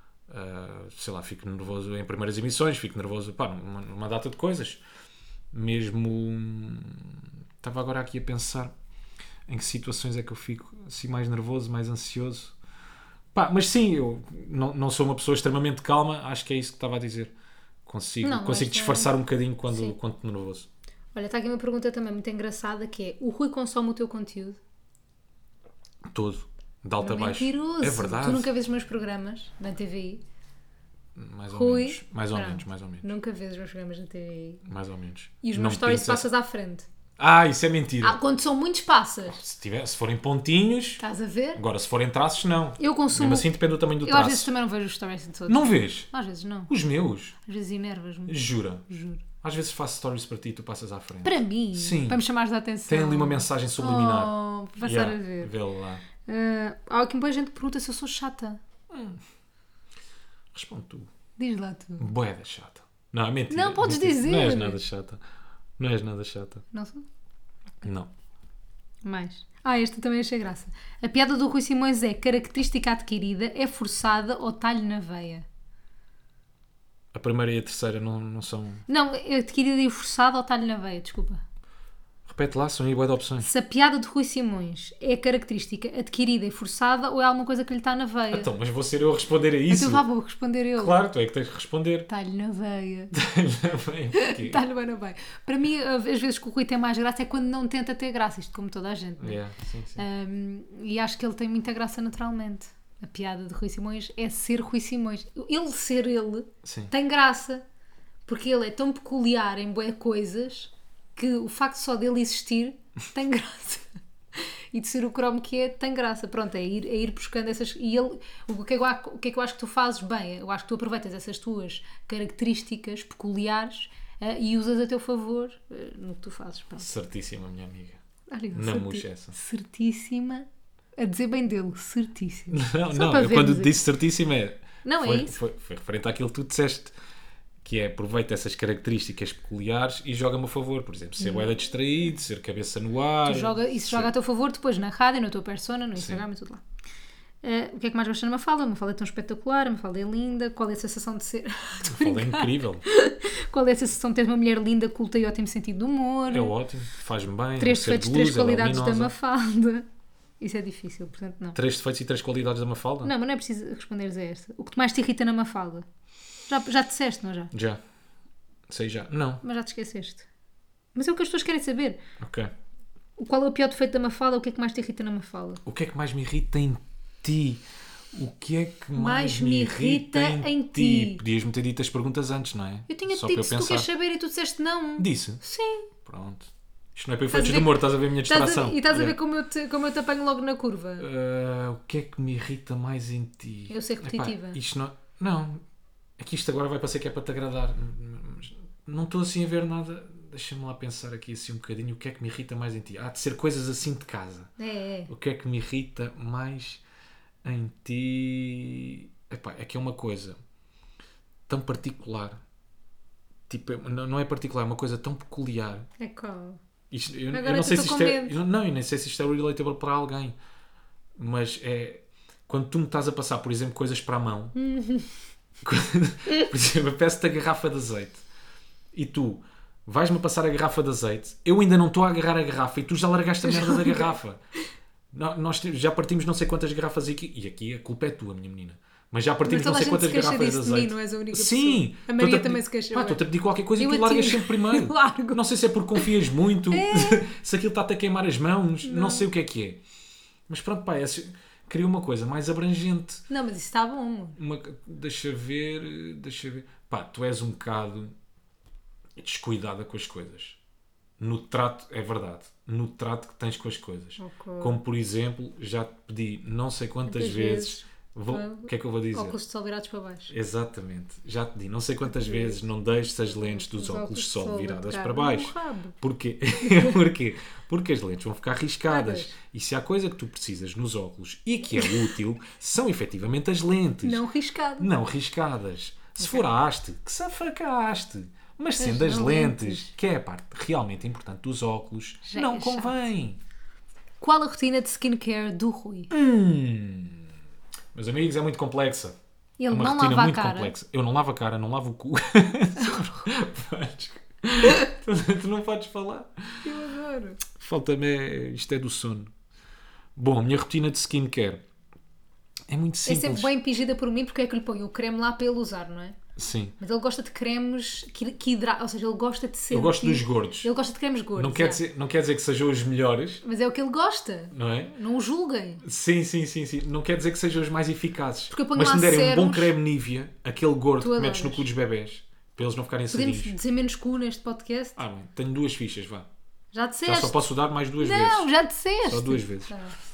Ah, sei lá, fico nervoso em primeiras emissões, fico nervoso pá, numa, numa data de coisas. Mesmo. hum, Estava agora aqui a pensar em que situações é que eu fico assim mais nervoso, mais ansioso. Pá, mas sim, eu não, não sou uma pessoa extremamente calma, acho que é isso que estava a dizer. Consigo, Não, consigo mas, eh, disfarçar um bocadinho quando sim. estou quando estou nervoso. Olha, está aqui uma pergunta também muito engraçada que é: o Rui consome o teu conteúdo? Todo. De alta a baixo. Mentiroso. É verdade. Tu nunca vês os meus programas na TVI? Mais ou Rui. menos. Mais ou Pronto. menos, mais ou menos. Nunca vês os meus programas na TVI? Mais ou menos. E os Não meus stories penso assim. passas à frente? Ah, isso é mentira. Ah, Tá. quando são muitos passas. Se, tiver, se forem pontinhos. Estás a ver? Agora, se forem traços, não. Eu consumo. Mesmo assim, depende do tamanho do eu às traço. vezes também não vejo os stories de todos. Não vês? Às vezes não. Os meus? Às vezes enervas-me, Jura. juro. Às vezes faço stories para ti e tu passas à frente. Para mim, Sim. para me chamares a atenção. Tem ali uma mensagem subliminar. Oh, para passar Yeah, a ver. Vê lá. Ah, há aqui muita gente que pergunta se eu sou chata. Responde tu. Diz lá tu. Boeda chata. Não, é mentira. Não podes Mentira. dizer. Não és nada chata. Não és nada chata. Não sou? Não. Mais. Ah, esta também achei graça. A piada do Rui Simões é característica adquirida, é forçada ou talho na veia. A primeira e a terceira não, não são. Não, é adquirida e forçada ou talho na veia, desculpa. Repete lá, são aí boeda opções. Se a piada de Rui Simões é característica adquirida e forçada ou é alguma coisa que lhe está na veia. Então, mas vou ser eu a responder a isso. Então vá, vou responder eu. Claro, tu é que tens de responder. Talho na veia. Bem, porquê? Está-lhe Tá bem, não bem. Para mim, às vezes que o Rui tem mais graça é quando não tenta ter graça, isto como toda a gente. não é? Yeah, sim, sim. Um, e acho que ele tem muita graça naturalmente. A piada de Rui Simões é ser Rui Simões. Ele ser ele Sim. tem graça, porque ele é tão peculiar em boé coisas que o facto só dele existir tem graça. E de ser o cromo que é, tem graça. Pronto, é ir, é ir buscando essas. E ele, o que, é que eu, ac- o que é que eu acho que tu fazes bem? Eu acho que tu aproveitas essas tuas características peculiares eh, e usas a teu favor eh, no que tu fazes. Pronto. Certíssima, minha amiga. Olha, Na murcha essa. Certíssima. A dizer bem dele, certíssima. Só Não, não, para eu quando vermos disse certíssimo é. Não, é foi, isso. Foi, foi referente àquilo que tu disseste, que é aproveita essas características peculiares e joga-me a favor. Por exemplo, ser boeda distraído, ser cabeça no ar. Hum. Tu joga, isso joga a teu favor depois na rádio, na tua persona, no Instagram e tudo lá. Eh, o que é que mais gostas de uma fala? Uma fala é tão espetacular, uma fala é linda. Qual é a sensação de ser. Estou a Fala é brincar. incrível, Qual é a sensação de ter uma mulher linda, culta e ótimo sentido de humor? é ótimo, faz-me bem. três é um ser defeitos, de três luz, ela é qualidades da luminosa. Mafalda. Isso é difícil, portanto não. Três defeitos e três qualidades da Mafalda? Não, mas não é preciso responderes a esta. O que mais te irrita na Mafalda? Já, já te disseste, não já? Já. Sei já. Não. Mas já te esqueceste. Mas é o que as pessoas querem saber. Ok. O- Qual é o pior defeito da Mafalda? O que é que mais te irrita na Mafalda? O que é que mais me irrita em ti? O que é que Mais mais, me irrita em ti? Podias-me ter dito as perguntas antes, não é? Eu tinha Só te dito para se eu tu queres pensar. saber e tu disseste não. Disse. Sim. Pronto. Isto não é para efeitos a de ver- humor, estás a ver a minha Estás a- distração. e estás a ver Yeah. como eu, te, como eu te apanho logo na curva. Ah, o que é que me irrita mais em ti? Eu ser Epá, repetitiva. isto não. Não. É que isto agora vai parecer que é para te agradar. Mas Não estou assim a ver nada. Deixa-me lá pensar aqui assim um bocadinho. O que é que me irrita mais em ti? Há de ser coisas assim de casa. É, é. O que é que me irrita mais em ti? Epá, é que é uma coisa tão particular. Tipo, é- não não é particular, é uma coisa tão peculiar. É qual? Isto- eu, Agora eu não tu sei se estou isto com é, medo. eu não, eu nem sei se isto é relatable para alguém. Mas é quando tu me estás a passar, por exemplo, coisas para a mão. Quando- por exemplo, eu peço-te a garrafa de azeite e tu vais-me passar a garrafa de azeite. Eu ainda não estou a agarrar a garrafa e tu já largaste a merda da garrafa. No- Nós te- já partimos não sei quantas garrafas aqui e aqui a culpa é tua, minha menina. Mas já Mas partimos toda não a sei gente quantas se queixa garrafas de disso de mim, azeite. não és a única Sim, pessoa. A Maria Estou-te também pedir- se queixa, Pá, não é? estou-te a pedir qualquer coisa e Eu tu largas atiro. sempre primeiro. Largo. Não sei se é porque confias muito, se aquilo está-te a queimar as mãos, não. sei o que é que é. Mas pronto, pá, essa- queria uma coisa mais abrangente. Não, mas isso está bom. Uma, deixa ver, deixa ver. Pá, tu és um bocado descuidada com as coisas. No trato, é verdade, no trato que tens com as coisas. Ok. Como por exemplo, já te pedi não sei quantas Quantas vezes. vezes? vou- Ah, o que é que eu vou dizer? Óculos de sol virados para baixo. Exatamente, já te di não sei quantas vezes, não deixes as lentes dos Os óculos de sol viradas cara, para baixo. no rabo. Porquê? Porquê? Porque as lentes vão ficar riscadas. Riscadas. E se há coisa que tu precisas nos óculos e que é útil, são efetivamente as lentes. Não riscado. Não riscadas. Se for a haste, que safa que a haste. Mas sendo Mas as não lentes, lentes. que é a parte realmente importante dos óculos, Já não é chato. convém. Qual a rotina de skincare do Rui? Hum. Meus amigos, é muito complexa. Ele É uma não rotina lava a muito cara. complexa. Eu não lavo a cara, não lavo o cu. Vasco, tu não podes falar. Eu adoro. Falta-me. é- Isto é do sono. Bom, a minha rotina de skincare é muito É simples. sempre bem pingida por mim porque é que eu lhe ponho o creme lá para ele usar, não é? Sim. Mas ele gosta de cremes que, que hidratam, ou seja, ele gosta de ser. Eu gosto dos gordos. Ele gosta de cremes gordos. Não quer, é. dizer, não quer dizer que sejam os melhores, Mas é o que ele gosta. não é? Não o julguem. Sim, sim, sim, sim. Não quer dizer que sejam os mais eficazes. Porque eu ponho Mas se lá me derem um bom sérums. creme Nivea, aquele gordo Tu que metes no adoras. cu dos bebés, para eles não ficarem Podemos sadios. dizer menos cu neste podcast? Ah, bem, tenho duas fichas, vá. Já Já disseste? só posso dar mais duas vezes. não, já disseste. Só duas vezes. Tá.